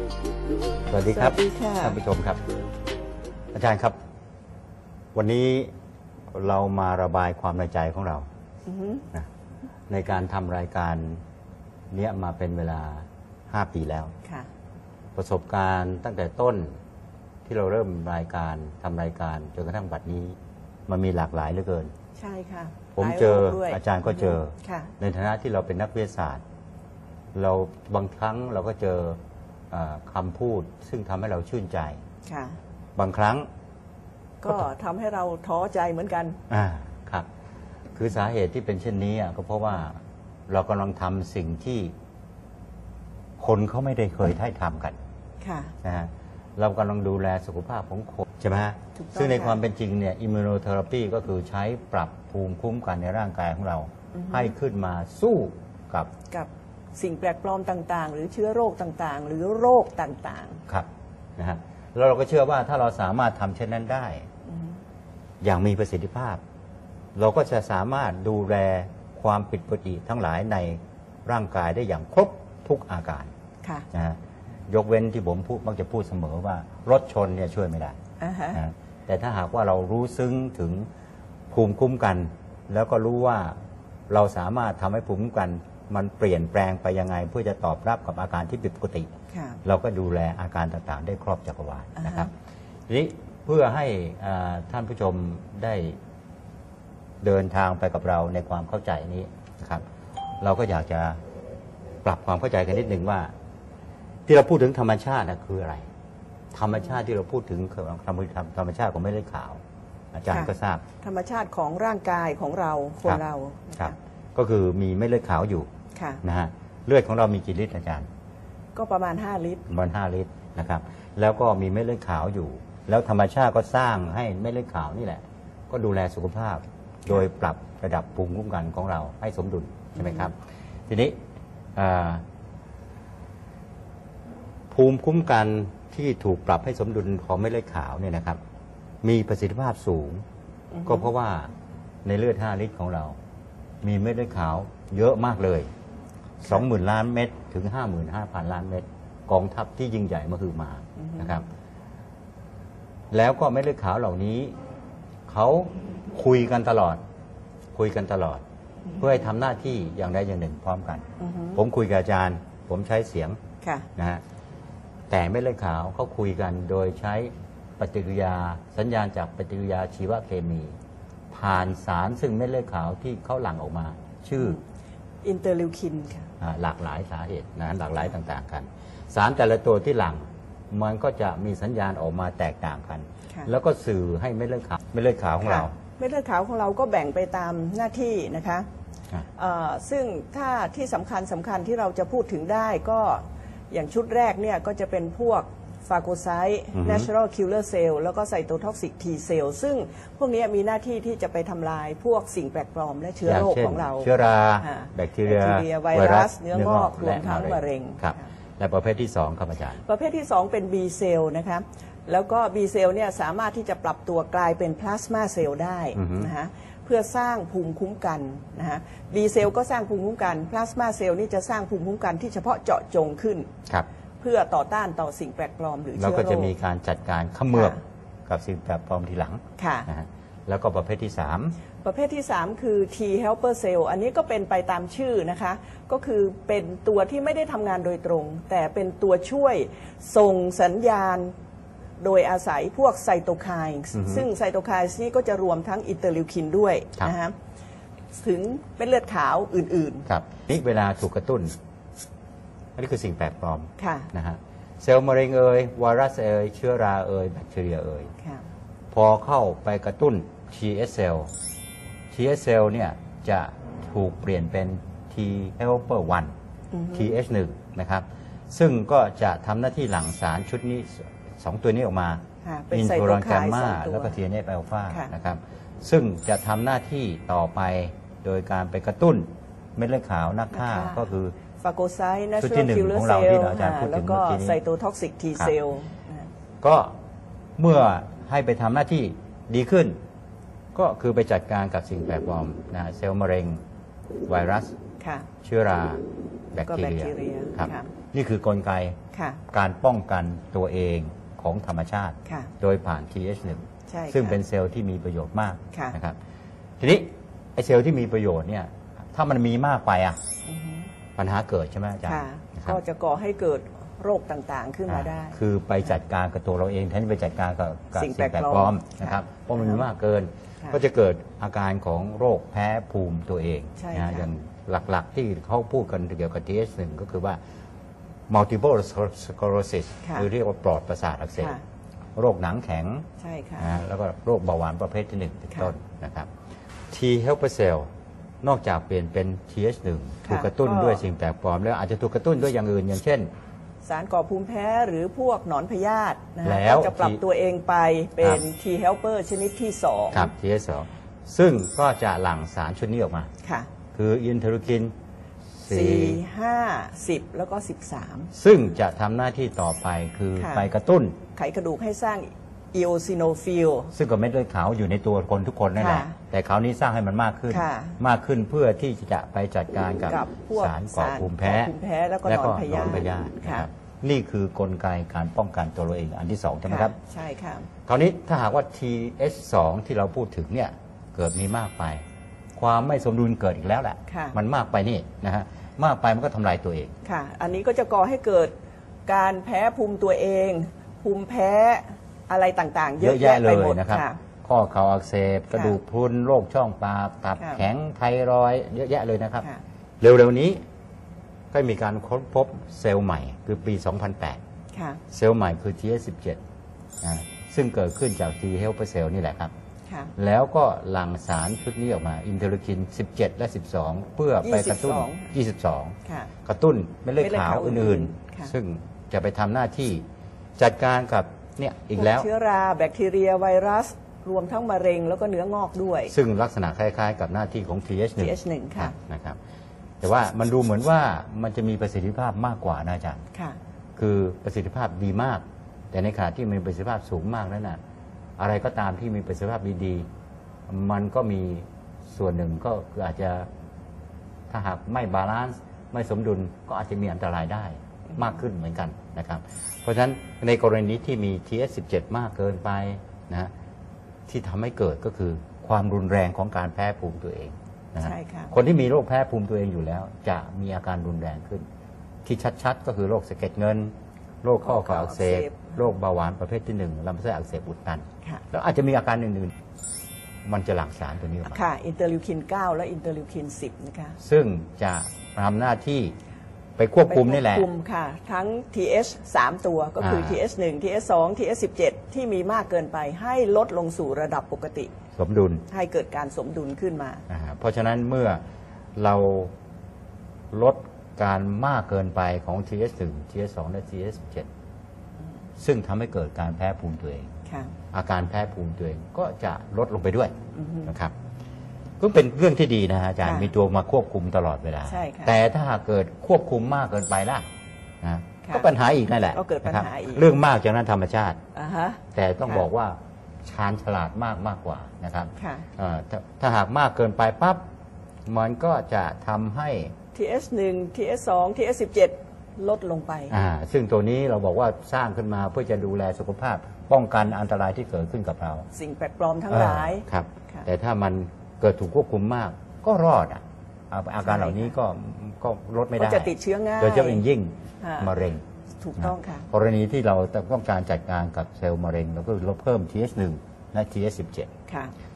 สวัสดีครับสวัสดีค่ะท่านผู้ชมครับ อาจารย์ครับ วันนี้เรามาระบายความในใจของเราอือฮึนะในการทำรายการเนี้ยมาเป็นเวลา 5 ปีแล้ว ค่ะ ประสบการณ์ตั้งแต่ต้นที่เราเริ่มรายการทำรายการจนกระทั่งบัดนี้ มันมีหลากหลายเหลือเกิน ใช่ค่ะผมหลายเจอโรคด้วยอาจารย์ก็เจอ ค่ะ ในฐานะที่เราเป็นนักวิทยาศาสตร์ เราบางครั้งเราก็เจอเออคำพูด ซึ่งทำให้เราชื่นใจ ค่ะ บางครั้ง ก็ทำให้เราท้อใจเหมือนกัน อ่าครับ คือสาเหตุที่เป็นเช่นนี้อะก็เพราะว่าเรากำลังทำสิ่งที่ คนเขาไม่ได้เคยได้ทำกันค่ะ นะฮะเรากำลังดูแลสุขภาพของคนใช่ไหมฮะถูกต้องซึ่งในค่ะความเป็นจริงเนี่ยอิมมูโนเทอราปีก็คือใช้ปรับภูมิคุ้มกันในร่างกายของเราให้ขึ้นมาสู้กับกับสิ่งแปลกปลอมต่างๆ หรือเชื้อโรคต่างๆ หรือโรคต่างครับนะฮะแล้วเราก็เชื่อว่าถ้าเราสามารถทำเช่นนั้นได้อย่างมีประสิทธิภาพ เราก็จะสามารถดูแลความผิดปกติทั้งหลายในร่างกายได้อย่างครบทุกอาการๆ ค่ะนะฮะยกเว้นที่ผมพูดมักจะพูดเสมอว่ารถชนเนี่ยช่วยไม่ได้อ่าฮะนะแต่ถ้าหากว่าเรารู้ซึ้งถึงภูมิคุ้มกัน แล้วก็รู้ว่าเราสามารถทำให้ภูมิคุ้มกัน มันเปลี่ยนแปลงไปยังไง เพื่อจะตอบรับกับอาการที่ผิดปกติ ค่ะ เราก็ดูแลอาการต่างๆ ได้ครอบจักรวาลอ่าฮะ นะครับทีนี้เพื่อให้อ่าท่านผู้ชมได้เดินทางไปกับเราในความเข้าใจนี้นะครับ เราก็อยากจะปรับความเข้าใจกันนิดหนึ่งว่า ที่เราพูดถึงธรรมชาตินะคืออะไร ธรรมชาติที่เราพูดถึงคือธรรมธรรมชาติของไม่เลือดขาว อาจารย์ค่ะก็ทราบ ธรรมชาติของร่างกายของเราคนครับเราครับ ก็คือมีไม่เลือดขาวอยู่ค่ะนะฮะเลือดของเรามีกี่ลิตรอาจารย์ ก็ประมาณ 5 ลิตรประมาณ5ลิตรนะครับ แล้วก็มีเม็ดเลือดขาวอยู่ แล้วธรรมชาติก็สร้างให้เม็ดเลือดขาวนี่แหละ ก็ดูแลสุขภาพ โดยปรับระดับภูมิคุ้มกันของเราให้สมดุลใช่ไหมครับ ทีนี้อ่า ภูมิคุ้มกันที่ถูกปรับให้สมดุลของเม็ดเลือดขาวเนี่ยนะครับ มีประสิทธิภาพสูงก็เพราะว่าในเลือด 5 ลิตรของเรา มีเม็ดเลือดขาวเยอะมากเลย 20,000 ล้านเม็ดถึง 55,000 ล้านเม็ดกองทัพที่ยิ่งใหญ่มาคือมานะครับ แล้วก็เม็ดเลือดขาวเหล่านี้เขาคุยกันตลอด คุยกันตลอด เพื่อให้ทำหน้าที่อย่างใดอย่างหนึ่งพร้อมกัน อือฮึผมคุยกับอาจารย์ ผมใช้เสียงค่ะ นะฮะ แต่เม็ดเลือดขาวเขาคุยกันโดยใช้ปฏิกิริยาสัญญาณจากปฏิกิริยาชีวเคมี ผ่านสารซึ่งเม็ดเลือดขาวที่เขาหลั่งออกมา ชื่ออินเตอร์ลิวคินค่ะอ่าหลากหลายสาเหตุนะหลากหลายต่างๆกัน สารแต่ละตัวที่หลังมันก็จะมีสัญญาณออกมาแตกต่างกันค่ะแล้วก็สื่อให้เม็ดเลือดขาวเม็ดเลือดขาวของเราค่ะเม็ดเลือดขาวของเราก็แบ่งไปตามหน้าที่นะคะอะเอ่อซึ่งถ้าที่สำคัญสำคัญที่เราจะพูดถึงได้ก็ อย่างชุดแรกเนี่ยก็จะเป็นพวกฟาโกไซต์อือฮึ natural killer cell แล้วก็ไซโตท็อกซิก T cell ซึ่งพวกนี้มีหน้าที่ที่จะไปทำลายพวกสิ่งแปลกปลอมและเชื้อโรคย่ช่นของเรา เชื้อราอ่าแบคทีเรียแบคทีเรีย ไวรัส เนื้องอกรวมทั้งมะเร็งครับค่ะและประเภทที่สองครับอาจารย์ ประเภทที่ 2 เป็น B เซลล์นะคะแล้วก็ B เซลล์เนี่ยสามารถที่จะปรับตัวกลายเป็นพลาสมาเซลล์ได้อือฮึนะฮะ เพื่อสร้างภูมิคุ้มกันนะฮะ B เซลล์ก็สร้างภูมิคุ้มกันพลาสมาเซลล์นี่จะสร้างภูมิคุ้มกันที่เฉพาะเจาะจงขึ้น ครับ เพื่อต่อต้านต่อสิ่งแปลกปลอมหรือแล้วเชื้อก็โรจะมีค การจัดการเขมือบค่ะกับสิ่งแปลกปลอมทีหลังค่ะ นะฮะแล้วก็ประเภทที่สามประเภทที่ 3 คือ T helper cell อันนี้ก็เป็นไปตามชื่อนะคะ ก็คือเป็นตัวที่ไม่ได้ทำงานโดยตรง แต่เป็นตัวช่วยส่งสัญญาณ โดยอาศัยพวกไซโตไคน์อือฮึซึ่งไซโตไคน์นี่ก็จะรวมทั้งอินเตอร์ลิวคินด้วยครับนะฮะถึงเป็นเลือดขาวอื่นครับนี่เวลาถูกกระตุ้นอันนี้คือสิ่งแปลกปลอมๆค่ะนะฮะเซลล์มะเร็งเอ่ยไวรัสเอ่ยเชื้อราเอ่ยแบคทีเรียเอ่ยค่ะพอเข้าไปกระตุ้น TS cell TS cell เนี่ยจะถูกเปลี่ยนเป็น T helper 1 TH1 นะครับ ซึ่งก็จะทำหน้าที่หลั่งสารชุดนี้ สองตัวนี้ออกมาค่ะเป็นอินไซโทโตรอนไคแกมน์มาสองตัวแล้วก็ TNF อัลฟาค่ะ นะครับซึ่งจะทำหน้าที่ต่อไปโดยการไปกระตุ้นเม็ดเลือดขาวนักฆ่านักฆ่าก็คือ ฟาโกไซต์ชุดที่ natural หนึ่ง killer ของเรา cell ที่อาจารย์พูดถึงแล้วก็เมื่อกี้นี้ไซโตท็อกซิก T ครับ cell ก็เมื่อให้ไปทำหน้าที่ดีขึ้น ก็คือไปจัดการกับสิ่งแปลกปลอมนะฮะเซลล์มะเร็ง ไวรัส ค่ะ เชื้อราแบคก็ทีแบคเรียทีเรียครับค่ะ นี่คือกลไกค่ะ การป้องกันตัวเอง ของธรรมชาติ ค่ะ โดยผ่าน TH1 ใช่ค่ะซึ่งเป็นเซลล์ที่มีประโยชน์มากค่ะ นะครับ ทีนี้ไอเซลล์ที่มีประโยชน์เนี่ยถ้ามันมีมากไปอะอือฮึปัญหาเกิดใช่ไหมอาจารย์ค่ะ นะครับ ก็จะก่อให้เกิดโรคต่างๆขึ้นมาได้ อ่าคือไปจัดการกับตัวเราเองแทนที่ไปจัดการกับกับสิ่สิ่งงแปลกแปลกปปลลออมมนะครับค่ะเพราะมันมีมากเกิน ค่ะก็จะเกิดอาการของโรคแพ้ภูมิตัวเองใช่นะค่ะอย่างหลักๆที่เขาพูดกันเกี่ยวกับ TH1 ก็คือว่า multiple sclerosis ค่ะหรือเรียกว่าปลอดประสาทอักเสบค่ะ โรคหนังแข็งใช่ค่ะ นะแล้วก็โรคเบาหวานประเภทที่หนึ่งเป็นค่ะต้นนะครับ T helper cell นอกจากเปลี่ยนเป็น TH1 ค่ะถูกกระตุ้นก็ ด้วยสิ่งแปลกปลอม แล้วอาจจะถูกกระตุ้นด้วยอย่างอื่นอย่างเช่น สารก่อภูมิแพ้หรือพวกหนอนพยาธินะฮะแล้วก็จะปรับที่ตัวเองไปเป็น ครับ T helper ชนิดที่สองครับ TH2 ซึ่งก็จะหลั่งสารชุดนี้ออกมา ค่ะ คืออินเทอร์คิน สี่ห้าสิบแล้วก็สิบสามซึ่งจะทำหน้าที่ต่อไปคือค่ะไปกระตุ้น ไขกระดูกให้สร้างอีโอซิโนฟิลซึ่งก็เม็ดเลือดขาวอยู่ในตัวคนทุกคนนั่นแหละค่ะแต่คราวนี้สร้างให้มันมากขึ้นค่ะมากขึ้นเพื่อที่จะไปจัดการกับกับพวกสารก่อภูมิแพ้สารก่อภูมิแพ้แล้วก็หนอนพยาธิพยาธิค่ะนะครับนี่คือกลไกการป้องกันตัวเราเองอันที่สองใช่ไหมครับ ใช่ค่ะคราวนี้ถ้าหากว่า TH2 ที่เราพูดถึงเนี่ยเกิดมีมากไป ความไม่สมดุลเกิดอีกแล้วแหละค่ะ มันมากไปนี่นะฮะมากไปมันก็ทำลายตัวเอง ค่ะ อันนี้ก็จะก่อให้เกิดการแพ้ภูมิตัวเอง ภูมิแพ้อะไรต่างๆ เยเยอะอะแยะแยะเลไปยหมดนะครับ ค่ะ ข้อเข่าอักเสบกระดูกพรุนโรคช่องปากตับค่ะแข็งไทรอยด์เยอะแยะเลยนะครับ ค่ะ เร็วๆนี้ก็มีการค้นพบเซลล์ใหม่คือปี 2008 ค่ะ เซลล์ใหม่คือ TH17 อ่าซึ่งเกิดขึ้นจาก T helper cell นี่แหละครับค่ะ แล้วก็หลั่งสารชุดนี้ออกมา อินเทอร์คิน 17 และ 12 เพื่อไปกระตุ้น 22ค่ะกระตุ้นเม็ดเลือดขาวเม็ดเลือดขาวอื่อื่นนๆค่ะๆซึ่งจะไปทำหน้าที่จัดการกับเนี่ยอีกแล้วพเชื้อราแบคทีเรียไวรัส รวมทั้งมะเร็งแล้วก็เนื้องอกด้วย ซึ่งลักษณะคล้ายๆ กับหน้าที่ของ TH1 TH1 ค่ะนะครับแต่ว่ามันดูเหมือนว่ามันจะมีประสิทธิภาพมากกว่านะอาจารย์ค่ะ คือประสิทธิภาพดีมาก แต่ในขณะที่มีประสิทธิภาพสูงมากนั้นน่ะ อะไรก็ตามที่มีประสิทธิภาพดีๆ มันก็มีส่วนหนึ่งก็คืออาจจะถ้าหากไม่บาลานซ์ไม่สมดุลก็อาจจะมีอันตรายได้มากขึ้นเหมือนกันนะครับ เพราะฉะนั้นในกรณีที่มี TS17 มากเกินไปนะที่ทำให้เกิดก็คือความรุนแรงของการแพ้ภูมิตัวเองนะฮะใช่ค่ะคนที่มีโรคแพ้ภูมิตัวเองอยู่แล้ว จะมีอาการรุนแรงขึ้น ที่ชัดๆ ก็คือโรคสะเก็ดเงิน โรคข้อเข่าอักเสบโรคเบาหวานประเภทที่หนึ่งลำไส้อักเสบอุดตัน ค่ะ แล้วอาจจะมีอาการอื่นๆ มันจะหลั่งสารตัวนี้ออกมาค่ะ อินเตอร์ลิวคิน 9 และอินเตอร์ลิวคิน 10 นะคะซึ่งจะทำหน้าที่ไปควบคุมนี่แหละ ไปควบคุมค่ะ ทั้ง TH 3 ตัวก็คือ อ่า TH 1 TH 2 TH 17 ที่มีมากเกินไปให้ลดลงสู่ระดับปกติ สมดุลให้เกิดการสมดุลขึ้นมา นะฮะเพราะฉะนั้นเมื่อเราลด การมากเกินไปของ TS1 TS2 และ TS7 ซึ่งทำให้เกิดการแพ้ภูมิตัวเอง ค่ะ อาการแพ้ภูมิตัวเองก็จะลดลงไปด้วยนะครับ ก็เป็นเรื่องที่ดีนะฮะอาจารย์ค่ะมีตัวมาควบคุมตลอดเวลา ใช่ค่ะแต่ถ้าหากเกิดควบคุมมากเกินไปล่ะนะค่ะก็ปัญหาอีกนั่นแหละก็เกิดปัญหานะครับอีก เรื่องมากจากนั้นธรรมชาติ อ่าฮะ แต่ต้องค่ะ บอกว่าชาญฉลาดมากมากกว่านะครับค่ะ เอ่อถ้าถ้าหากมากเกินไปปั๊บมันก็จะทำให้ TH 1 TH 2 TH 17 ลดลงไป อ่าซึ่งตัวนี้เราบอกว่าสร้างขึ้นมาเพื่อจะดูแลสุขภาพ ป้องกันอันตรายที่เกิดขึ้นกับเราสิ่งแปลกปลอมทั้งหลาย เออครับ ค่ะ แต่ถ้ามันเกิดถูกควบคุมมากก็รอดอะอาอาการใช่เหล่านี้ก็ก็ลดไม่ได้ก็จะติดเชื้อง่าย โดยเฉพาะอย่างยิ่งค่ะ มะเร็ง ถูกต้องค่ะ กรณีที่เราต้องการจัดการกับเซลล์มะเร็งเราก็ลดเพิ่ม TH1 และ TH17 ค่ะ